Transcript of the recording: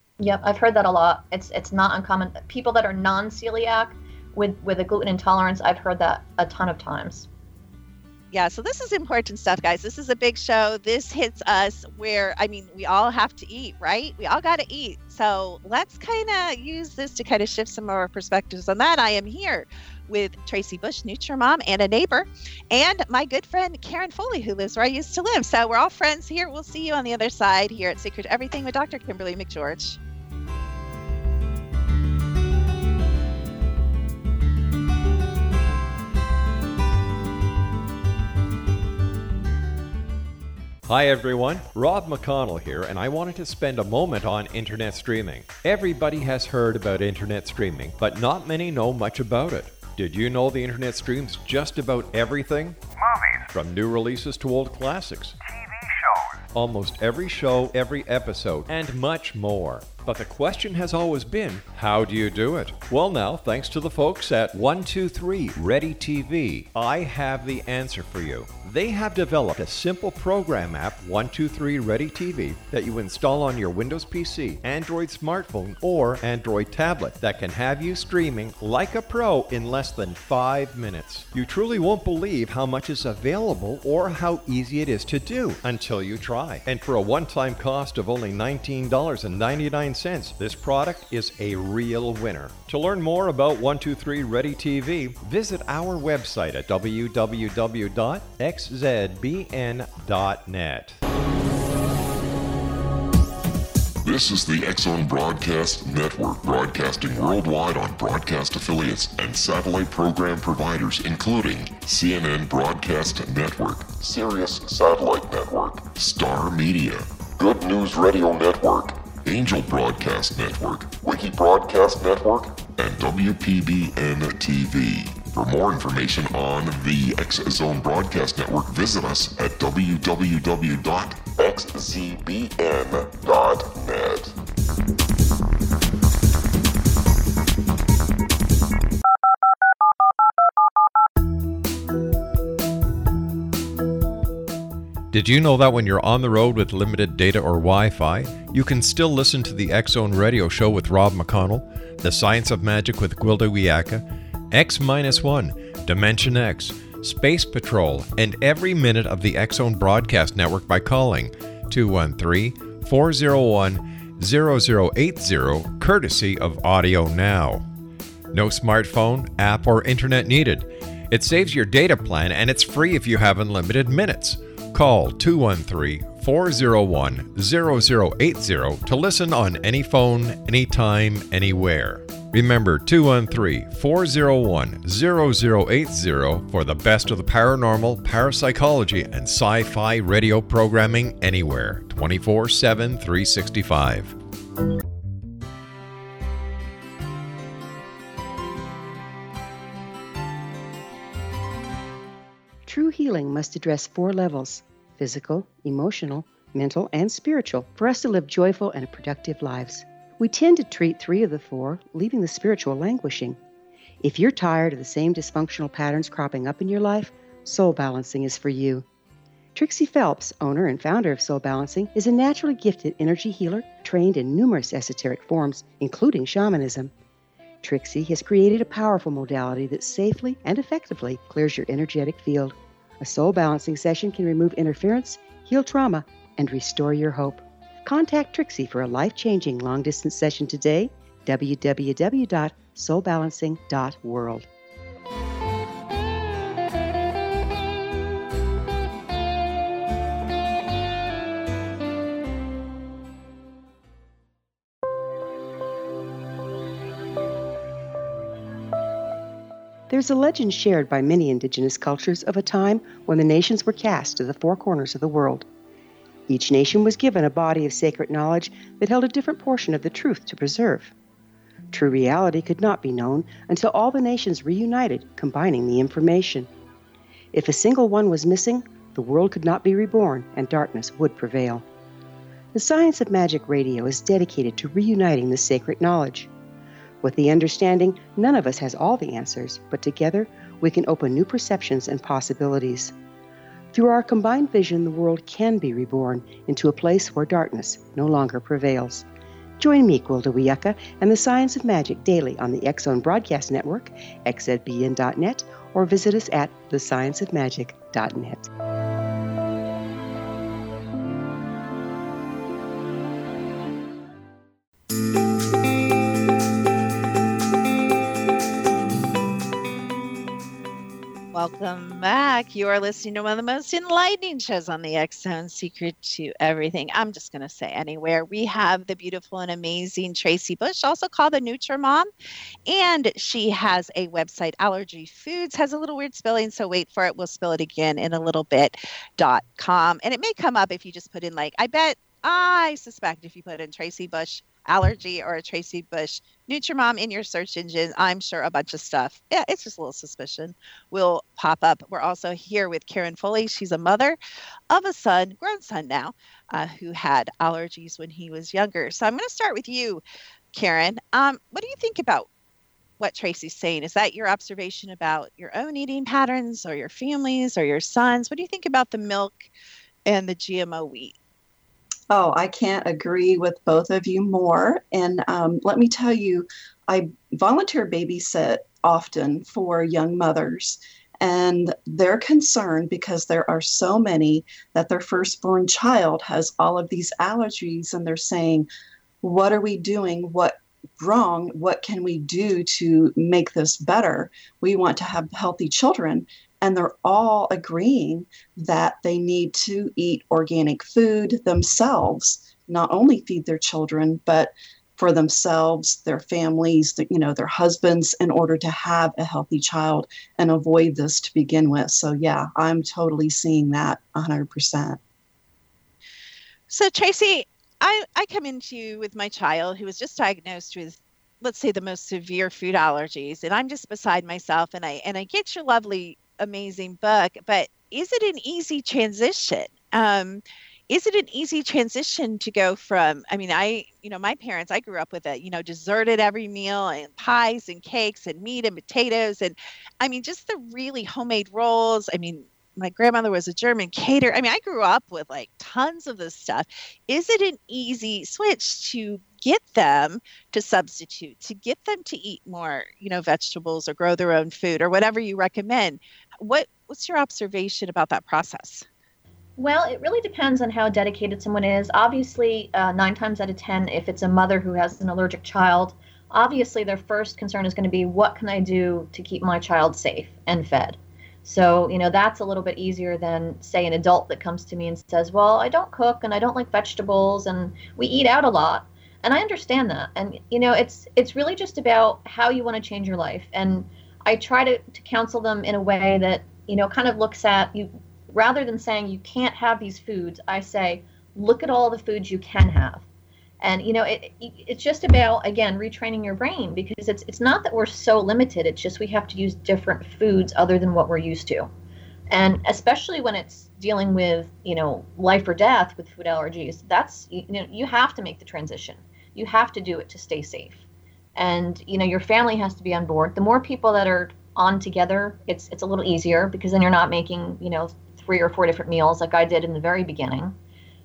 Yep, I've heard that a lot. It's it's not uncommon. People that are non-celiac with with a gluten intolerance, I've heard that a ton of times yeah so this is important stuff guys. This is a big show. This hits us where i mean we all have to eat right? We all got to eat. So let's kind of use this to kind of shift some of our perspectives on that. I am here with tracy bush nutrimom and a neighbor and my good friend karen foli who lives where i used to live. So we're all friends here. We'll see you on the other side here at secret everything with dr kimberly mcgeorge Hi everyone, Rob McConnell here, and I wanted to spend a moment on internet streaming. Everybody has heard about internet streaming, but not many know much about it. Did you know the internet streams just about everything? Movies. From new releases to old classics. TV shows. Almost every show, every episode, and much more. But the question has always been how do you do it? Well, now, thanks to the folks at 123 Ready TV, I have the answer for you. They have developed a simple program app, 123 Ready TV, that you install on your Windows PC, Android smartphone, or Android tablet that can have you streaming like a pro in less than five minutes. You truly won't believe how much is available or how easy it is to do until you try. And for a one time cost of only $19.99, this product is a real winner. To learn more about 123 Ready TV, visit our website at www.xzbn.net. This is the X Zone Broadcast Network, broadcasting worldwide on broadcast affiliates and satellite program providers, including CNN Broadcast Network, Sirius Satellite Network, Star Media, Good News Radio Network, Angel Broadcast Network, Wiki Broadcast Network, and WPBN TV. For more information on the X Zone Broadcast Network, visit us at www.xzbn.net. Did you know that when you're on the road with limited data or Wi Fi, you can still listen to the Zone Radio Show with Rob McConnell, The Science of Magic with Gwilda Wiyaka, X 1, Dimension X, Space Patrol, and every minute of the Zone Broadcast Network by calling 213 401 0080, courtesy of Audio Now. No smartphone, app, or internet needed. It saves your data plan and it's free if you have unlimited minutes. Call 213 401 0080 to listen on any phone, anytime, anywhere. Remember 213 401 0080 for the best of the paranormal, parapsychology, and sci fi radio programming anywhere 24 7 365. Healing must address four levels physical, emotional, mental, and spiritual for us to live joyful and productive lives. We tend to treat three of the four, leaving the spiritual languishing. If you're tired of the same dysfunctional patterns cropping up in your life, soul balancing is for you. Trixie Phelps, owner and founder of Soul Balancing, is a naturally gifted energy healer trained in numerous esoteric forms, including shamanism. Trixie has created a powerful modality that safely and effectively clears your energetic field. A soul balancing session can remove interference, heal trauma, and restore your hope. Contact Trixie for a life changing long distance session today. www.soulbalancing.world. There's a legend shared by many indigenous cultures of a time when the nations were cast to the four corners of the world. Each nation was given a body of sacred knowledge that held a different portion of the truth to preserve. True reality could not be known until all the nations reunited, combining the information. If a single one was missing, the world could not be reborn and darkness would prevail. The Science of Magic Radio is dedicated to reuniting the sacred knowledge. With the understanding, none of us has all the answers, but together we can open new perceptions and possibilities. Through our combined vision, the world can be reborn into a place where darkness no longer prevails. Join me, Gwilda Wiyaka, and the Science of Magic daily on the Zone Broadcast Network, xzbn.net, or visit us at thescienceofmagic.net. Welcome back. You are listening to one of the most enlightening shows on the X Zone Secret to Everything. I'm just going to say anywhere. We have the beautiful and amazing Tracy Bush, also called the Nutrimom. And she has a website, Allergyphoods, has a little weird spelling, so wait for it. We'll spell it again in a little bit. Dot com. And it may come up if you just put in, like, I bet, I suspect if you put in Tracy Bush allergy or a Tracy Bush Nutrimom in your search engine, I'm sure a bunch of stuff. Yeah, it's just a little suspicion will pop up. We're also here with Karen Foli. She's a mother of a son, grown son now, uh, who had allergies when he was younger. So I'm going to start with you, Karen. Um, what do you think about what Tracy's saying? Is that your observation about your own eating patterns or your families or your sons? What do you think about the milk and the GMO wheat? Oh, I can't agree with both of you more. And um, let me tell you, I volunteer babysit often for young mothers. And they're concerned because there are so many that their firstborn child has all of these allergies, and they're saying, What are we doing? What wrong? What can we do to make this better? We want to have healthy children and they're all agreeing that they need to eat organic food themselves, not only feed their children, but for themselves, their families, you know, their husbands, in order to have a healthy child and avoid this to begin with. So, yeah, I'm totally seeing that 100%. So, Tracy, I, I come into you with my child who was just diagnosed with let's say the most severe food allergies and i'm just beside myself and i and i get your lovely amazing book, but is it an easy transition? Um, is it an easy transition to go from i mean i you know my parents i grew up with it you know dessert at every meal and pies and cakes and meat and potatoes and i mean just the really homemade rolls. I mean my grandmother was a german caterer. I mean i grew up with like tons of this stuff. Is it an easy switch to get them to substitute to get them to eat more you know vegetables or grow their own food or whatever you recommend what what's your observation about that process? Well, it really depends on how dedicated someone is. Obviously, uh, nine times out of ten, if it's a mother who has an allergic child, obviously their first concern is going to be, what can I do to keep my child safe and fed? So, you know, that's a little bit easier than, say, an adult that comes to me and says, Well, I don't cook and I don't like vegetables and we eat out a lot. And I understand that. And, you know, it's it's really just about how you want to change your life. And I try to, to counsel them in a way that, you know, kind of looks at you rather than saying you can't have these foods, I say, look at all the foods you can have. And you know, it, it, it's just about again retraining your brain because it's it's not that we're so limited. It's just we have to use different foods other than what we're used to, and especially when it's dealing with you know life or death with food allergies. That's you know you have to make the transition. You have to do it to stay safe and you know your family has to be on board. The more people that are on together it's it's a little easier because then you're not making you know three or four different meals like i did in the very beginning.